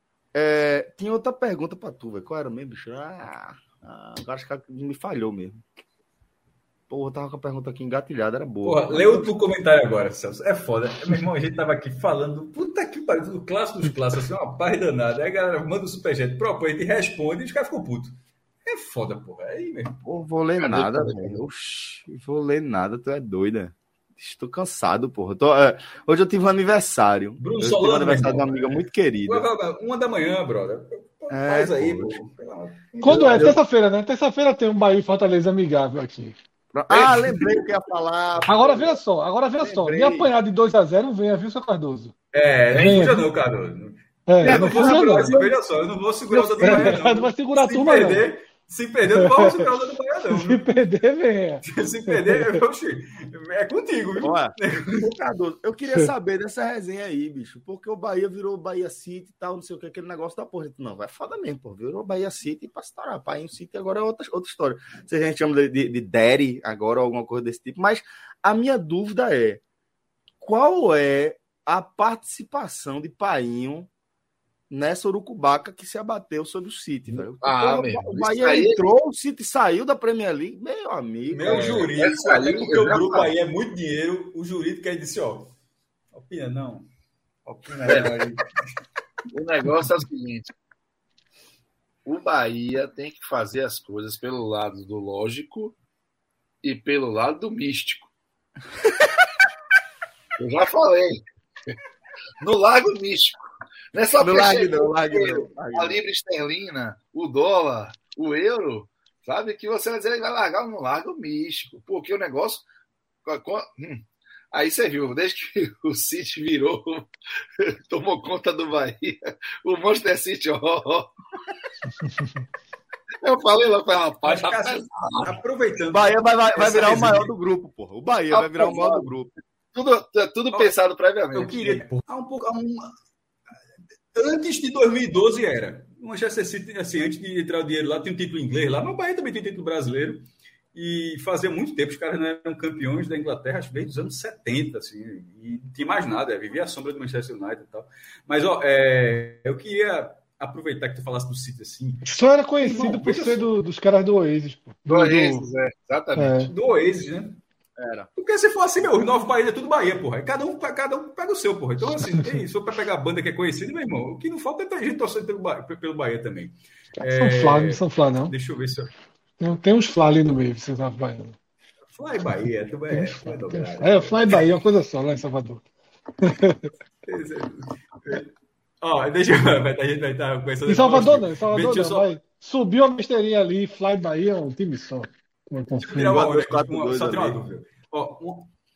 é, tinha outra pergunta para tu, velho. Qual era mesmo, bicho? Ah, ah, agora acho que me falhou mesmo. Porra, tava com a pergunta aqui engatilhada, era boa. Porra, leu o comentário agora, Celso. É foda. Meu irmão, a gente tava aqui falando, puta que pariu, do clássico dos clássicos, assim, uma paz danada. Aí a galera manda o superjet, propõe, e responde, e os caras ficam putos. É foda, porra. É aí mesmo. Pô, vou ler Cadê nada, velho. Vou ler nada, tu é doida. Estou cansado, porra. Tô, é, hoje eu tive um aniversário. Bruno eu Solano, um aniversário de uma amiga muito querida. Uma da manhã, brother. É, Faz aí, Quando é? Terça-feira, né? Terça-feira tem um Bahia Fortaleza amigável aqui. Ah, lembrei o que ia falar. Agora veja só, agora veja só. Me apanhar de 2x0, venha, viu, seu Cardoso? É, nem fuja não, Cardoso. É, é, não, não vou segurar, não. Veja só, eu não vou segurar o da Bahia, não. Não vai segurar a turma, perder, não. Se perder, não vamos segurar o da Bahia, não. Se perder, venha. Se perder, oxi, é contigo, viu? Olha, eu queria saber dessa resenha aí, bicho. Porque o Bahia virou Bahia City e tal, não sei o que, aquele negócio da porra. Não, vai foda mesmo, pô. Virou Bahia City pra estourar. Painho City agora é outra, outra história. Se a gente chama de, de, de Daddy agora ou alguma coisa desse tipo. Mas a minha dúvida é: qual é a participação de Painho nessa urucubaca que se abateu sobre o City, velho. Ah, o Bahia aí... entrou, o City saiu da Premier League, meu amigo. Meu é, jurídico, até porque o grupo aí é muito dinheiro, o jurídico aí disse, ó, opina não. Opina é. aí. o negócio é o seguinte, o Bahia tem que fazer as coisas pelo lado do lógico e pelo lado do místico. Eu já falei. No Lago Místico. Não é só não, lag, não, a libra esterlina, o dólar, o euro, sabe? Que você vai dizer que vai largar no Lago Místico. Porque o negócio. Hum, aí você viu, desde que o City virou, tomou conta do Bahia, o Monster City, ó. Eu falei lá para rapaz, tá aproveitando. Bahia vai, vai, vai virar o maior do grupo, porra. O Bahia vai virar o maior do grupo. Tudo, tudo pensado previamente. Eu queria. Há um pouco. Há um, antes de 2012 era. O Manchester City, assim, antes de entrar o dinheiro lá, tem um título inglês lá, mas o Bahia também tem título brasileiro. E fazia muito tempo, os caras não eram campeões da Inglaterra, acho que desde os anos 70, assim, e não tinha mais nada, é, vivia a sombra do Manchester United e tal. Mas, ó, é, eu queria aproveitar que tu falasse do City assim. Só era conhecido por ser do, dos caras do Oasis. Pô. Do, do Oasis, é, exatamente. É. Do Oasis, né? Era. Porque se for assim, meu, os nove Bahia é tudo Bahia, porra. Cada um, cada um pega o seu, porra. Então, assim, tem, se for pra pegar a banda que é conhecida, meu irmão, o que não falta é ter gente torcendo pelo Bahia, pelo Bahia também. É... São Flávio, São Flávio, não? Deixa eu ver se eu... Não, tem uns fly ali no meio, você sabe, Baiano. Fly Bahia, tu é, tu é. É, Fly Bahia é uma coisa só lá em Salvador. Ó, deixa eu. vai- A gente vai estar começando Em Salvador não, em Salvador não. só- Vai. Subiu a besteirinha ali, Fly Bahia é um time só. Uma Deixa eu tirar uma, só dúvida. Ó,